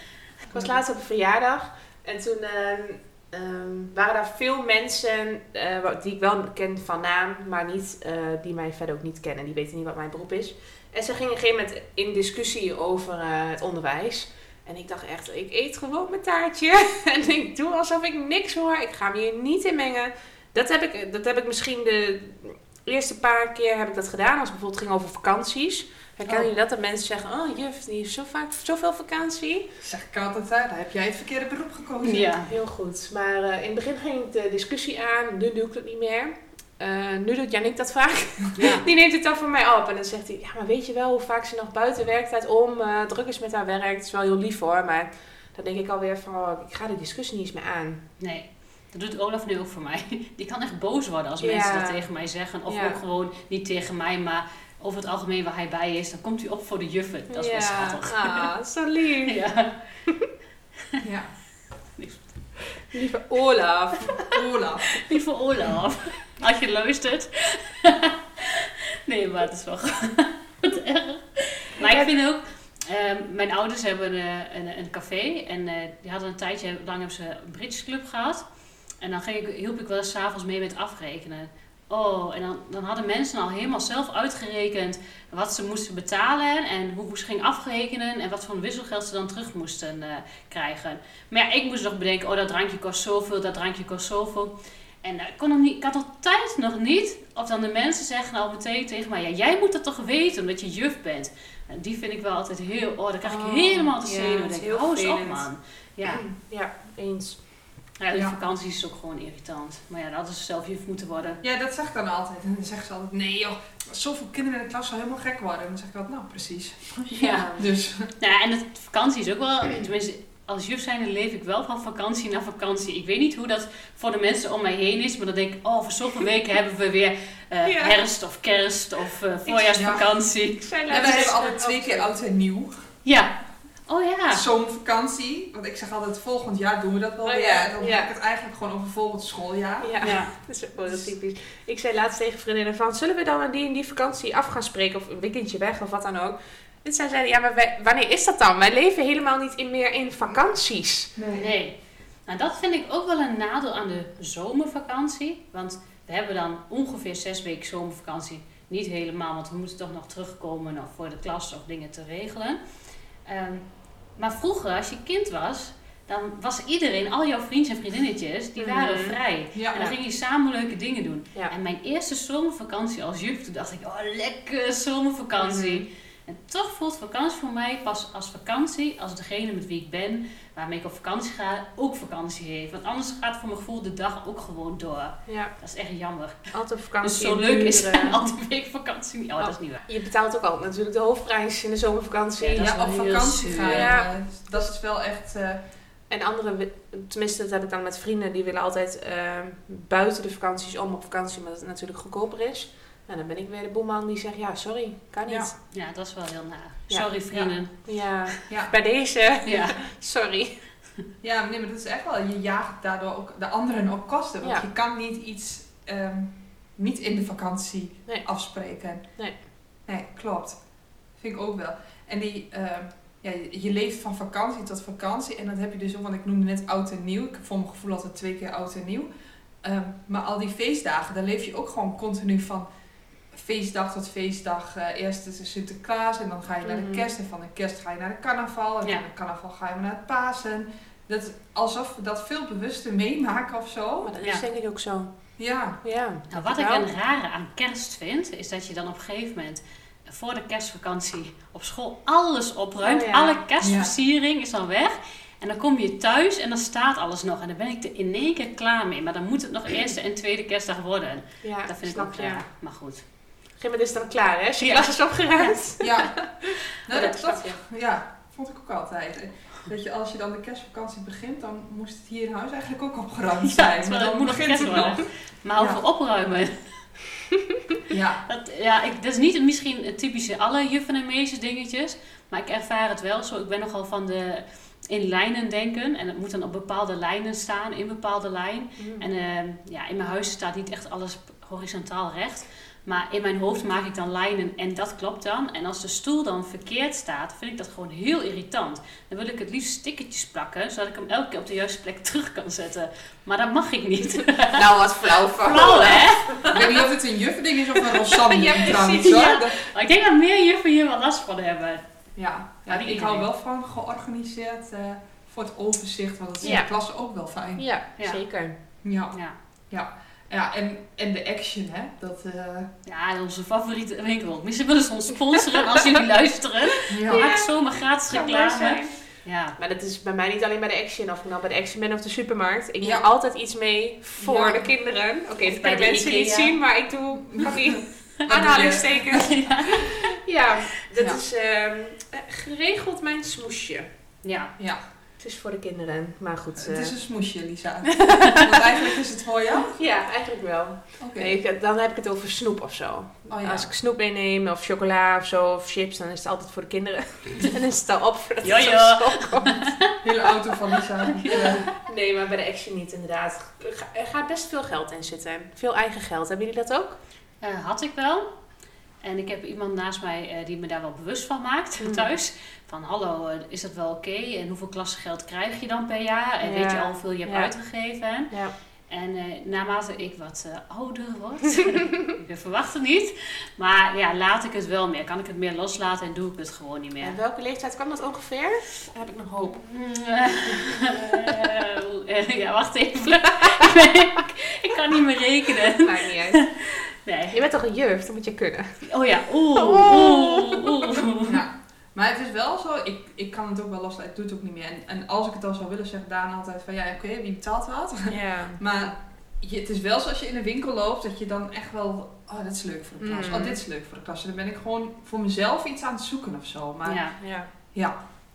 Ik was laatst op een verjaardag en toen ehm, ehm, waren daar veel mensen eh, die ik wel ken van naam, maar niet, eh, die mij verder ook niet kennen. Die weten niet wat mijn beroep is. En ze gingen op een gegeven moment in discussie over eh, het onderwijs. En ik dacht echt, ik eet gewoon mijn taartje. en ik doe alsof ik niks hoor. Ik ga me hier niet in mengen. Dat heb ik, dat heb ik misschien de eerste paar keer heb ik dat gedaan. Als het bijvoorbeeld ging over vakanties. Herkennen Oh. jullie dat? Dat mensen zeggen, oh juf, die heeft zo vaak zoveel vakantie. Zeg ik altijd, daar heb jij het verkeerde beroep gekozen. Ja. Heel goed. Maar eh, in het begin ging de discussie aan. Nu doe ik het niet meer. Eh, nu doet Janik dat vaak. Ja. Die neemt het dan voor mij op. En dan zegt hij, ja, maar weet je wel hoe vaak ze nog buiten werktijd om eh, druk is met haar werk. Het is wel heel lief hoor. Maar dan denk ik alweer van, oh, ik ga de discussie niet eens meer aan. Nee. Dat doet Olaf nu ook voor mij. Die kan echt boos worden als Ja. mensen dat tegen mij zeggen. Of Ja. ook gewoon niet tegen mij, maar over het algemeen waar hij bij is. Dan komt hij op voor de juffen. Dat is wel schattig. Ah, zo lief. Ja. Ja. Lieve Olaf. Olaf. Lieve Olaf, als je luistert. nee, maar het is wel goed erg. Maar ik vind ook, ehm, mijn ouders hebben eh, een, een café en eh, die hadden een tijdje lang hebben ze een British Club gehad. En dan ging ik, hielp ik wel eens 's avonds mee met afrekenen. Oh, en dan, dan hadden mensen al helemaal zelf uitgerekend wat ze moesten betalen en hoe ze gingen afrekenen en wat voor wisselgeld ze dan terug moesten eh, krijgen. Maar ja, ik moest nog bedenken, oh dat drankje kost zoveel, dat drankje kost zoveel. En ik, kon nog niet, ik had altijd nog niet, of dan de mensen zeggen al meteen tegen mij, ja jij moet dat toch weten omdat je juf bent. En die vind ik wel altijd heel, oh dan krijg ik Oh, helemaal ja, zenuwen. heel eens op man. Ja, Ja, eens. Ja die Ja. vakantie is ook gewoon irritant. Maar ja, dat is zelf juf moeten worden. Ja, dat zeg ik dan altijd. En dan zeggen ze altijd, nee joh, zoveel kinderen in de klas zou helemaal gek worden. En dan zeg ik altijd, nou precies. Ja. Dus, Nou, ja, en het, vakantie is ook wel, tenminste, als juf zijnde leef ik wel van vakantie naar vakantie. Ik weet niet hoe dat voor de mensen om mij heen is, maar dan denk ik, oh, voor zoveel weken hebben we weer eh, Ja. herfst of kerst of eh, voorjaarsvakantie. En we hebben altijd twee keer oud en nieuw. Ja. Oh ja. Zomervakantie. Want ik zeg altijd, volgend jaar doen we dat wel Oh weer. ja, En dan ja. heb ik het eigenlijk gewoon over volgend schooljaar. Ja. Ja. Dat is ook wel heel typisch. Ik zei laatst tegen vriendinnen van, zullen we dan die en die vakantie af gaan spreken? Of een weekendje weg of wat dan ook. En zij zeiden, ja, maar wij- wanneer is dat dan? Wij leven helemaal niet in, meer in vakanties. Nee. Nou, dat vind ik ook wel een nadeel aan de zomervakantie. Want we hebben dan ongeveer zes weken zomervakantie. Niet helemaal, want we moeten toch nog terugkomen nog voor de klas of dingen te regelen. Ehm, maar vroeger, als je kind was, dan was iedereen, al jouw vriendjes en vriendinnetjes, die waren Mhm. vrij. Ja. En dan ging je samen leuke dingen doen. Ja. En mijn eerste zomervakantie als juf, toen dacht ik, oh lekker zomervakantie. Mhm. En toch voelt vakantie voor mij pas als vakantie als degene met wie ik ben, waarmee ik op vakantie ga, ook vakantie heeft. Want anders gaat voor mijn gevoel de dag ook gewoon door. Ja, Dat is echt jammer. altijd vakantie. Dus zo leuk is buren. al die week vakantie niet. Oh, dat is niet waar. Je betaalt ook altijd natuurlijk de hoofdprijs in de zomervakantie. Ja, op vakantie gaan. Ja. eh, Dat is wel echt... eh, En andere, tenminste dat heb ik dan met vrienden, die willen altijd eh, buiten de vakanties om op vakantie, omdat het natuurlijk goedkoper is. Nou, dan ben ik weer de boeman die zegt, ja, sorry, kan niet. Ja, dat is wel heel naar. Ja. Sorry vrienden. Ja, ja. bij deze, Ja. sorry. ja, nee, maar dat is echt wel... Je jaagt daardoor ook de anderen op kosten. Want je kan niet iets ehm, niet in de vakantie Nee. afspreken. Nee. Nee, klopt. Vind ik ook wel. En die... ehm, ja, je- je leeft van vakantie tot vakantie. En dat heb je dus ook, want ik noemde net oud en nieuw. Ik heb voor mijn gevoel altijd twee keer oud en nieuw. Ehm, maar al die feestdagen, daar leef je ook gewoon continu van feestdag tot feestdag. Eh, eerst is er Sinterklaas en dan ga je naar de Mhm. kerst. En van de kerst ga je naar de carnaval. En Ja. van de carnaval ga je naar het Pasen. Dat, is alsof we dat veel bewuster meemaken of zo. Maar dat Ja. is denk ik ook zo. Ja, Ja. Nou, wat ik een rare aan kerst vind, is dat je dan op een gegeven moment voor de kerstvakantie op school alles opruimt. Oh ja. Alle kerstversiering is dan weg. En dan kom je thuis en dan staat alles nog. En dan ben ik er in één keer klaar mee. Maar dan moet het nog eerste en tweede kerstdag worden. Ja, dat vind ik snap ook je. raar. Maar goed. Gegeven moment is het dan klaar, hè? Als je Ja. is opgeruimd. ja. Nou, Ja, dat, snap dat, ja, vond ik ook altijd. Dat je als je dan de kerstvakantie begint, dan moest het hier in huis eigenlijk ook opgeruimd Ja, zijn. terwijl maar dan moet het nog. Maar over opruimen. Ja, Dat, ja, ik, dat is niet misschien het typische alle juffen en meisjes dingetjes. Maar ik ervaar het wel zo. Ik ben nogal van de in lijnen denken. En het moet dan op bepaalde lijnen staan, in bepaalde lijn. En ehm, ja, in mijn huis staat niet echt alles horizontaal recht. Maar in mijn hoofd maak ik dan lijnen en dat klopt dan. En als de stoel dan verkeerd staat, vind ik dat gewoon heel irritant. Dan wil ik het liefst stickertjes plakken, zodat ik hem elke keer op de juiste plek terug kan zetten. Maar dat mag ik niet. Nou, wat flauw van. Flauw hè? ik weet niet of het een juffending is of een Rosanne Ja, trouwens. precies, hoor. ja. Dat- Maar ik denk dat meer juffen hier wel last van hebben. Ja, ja ik hou wel van georganiseerd eh, voor het overzicht, want dat is Ja. in de klas ook wel fijn. Ja, Ja. zeker. Ja, Ja. Ja en, en de action, hè. Dat, eh, Ja, onze favoriete winkel. Misschien willen ze ons sponsoren als jullie luisteren. ja. Maak zomaar gratis reclame. zijn. Ja. Maar dat is bij mij niet alleen bij de Action, of ik nou bij de Action ben of de supermarkt. Ik Ja. neem altijd iets mee voor Ja. de kinderen. Oké, dat kunnen mensen niet zien, maar ik doe van die aanhalingstekens. ja. Ja, dat Ja. is ehm, eh, geregeld mijn smoesje. Ja. ja. Het is voor de kinderen, maar goed. Het eh, is een smoesje, Lisa. want eigenlijk is het voor jou. Ja, eigenlijk wel. Oké. Nee, ik- dan heb ik het over snoep of zo. Oh, ja. Als ik snoep meeneem, of chocola of zo, of chips, dan is het altijd voor de kinderen. en dan is het al op voordat het komt. Hele auto van Lisa. Ja. Nee, maar bij de Action niet inderdaad. Er ga- gaat best veel geld in zitten. Veel eigen geld. Hebben jullie dat ook? Eh, had ik wel. En ik heb iemand naast mij eh, die me daar wel bewust van maakt Mm. Van hallo, eh, is dat wel oké? En hoeveel klassengeld krijg je dan per jaar? En weet je al hoeveel je hebt Ja. uitgegeven? Ja. En eh, naarmate ik wat eh, ouder word, ik verwacht het niet. Maar ja, laat ik het wel meer. Kan ik het meer loslaten en doe ik het gewoon niet meer. En welke leeftijd kan dat ongeveer? Heb ik nog hoop. Mm, ja, wacht even. ik, kan niet meer rekenen. Maakt niet uit. Nee. Je bent toch een juf? Dat moet je kunnen. Oh ja, oeh, Oh. oeh, oeh. Ja. Maar het is wel zo, ik, ik kan het ook wel loslaten, ik doe het ook niet meer. En, en als ik het dan zou willen, zegt Daan altijd van ja, oké, wie betaalt wat? Ja. Maar je, het is wel zo als je in een winkel loopt, dat je dan echt wel, oh, dit is leuk voor de klas. Mm. Oh, dit is leuk voor de klas. En dan ben ik gewoon voor mezelf iets aan het zoeken of zo. Maar ja, Ja. Ja.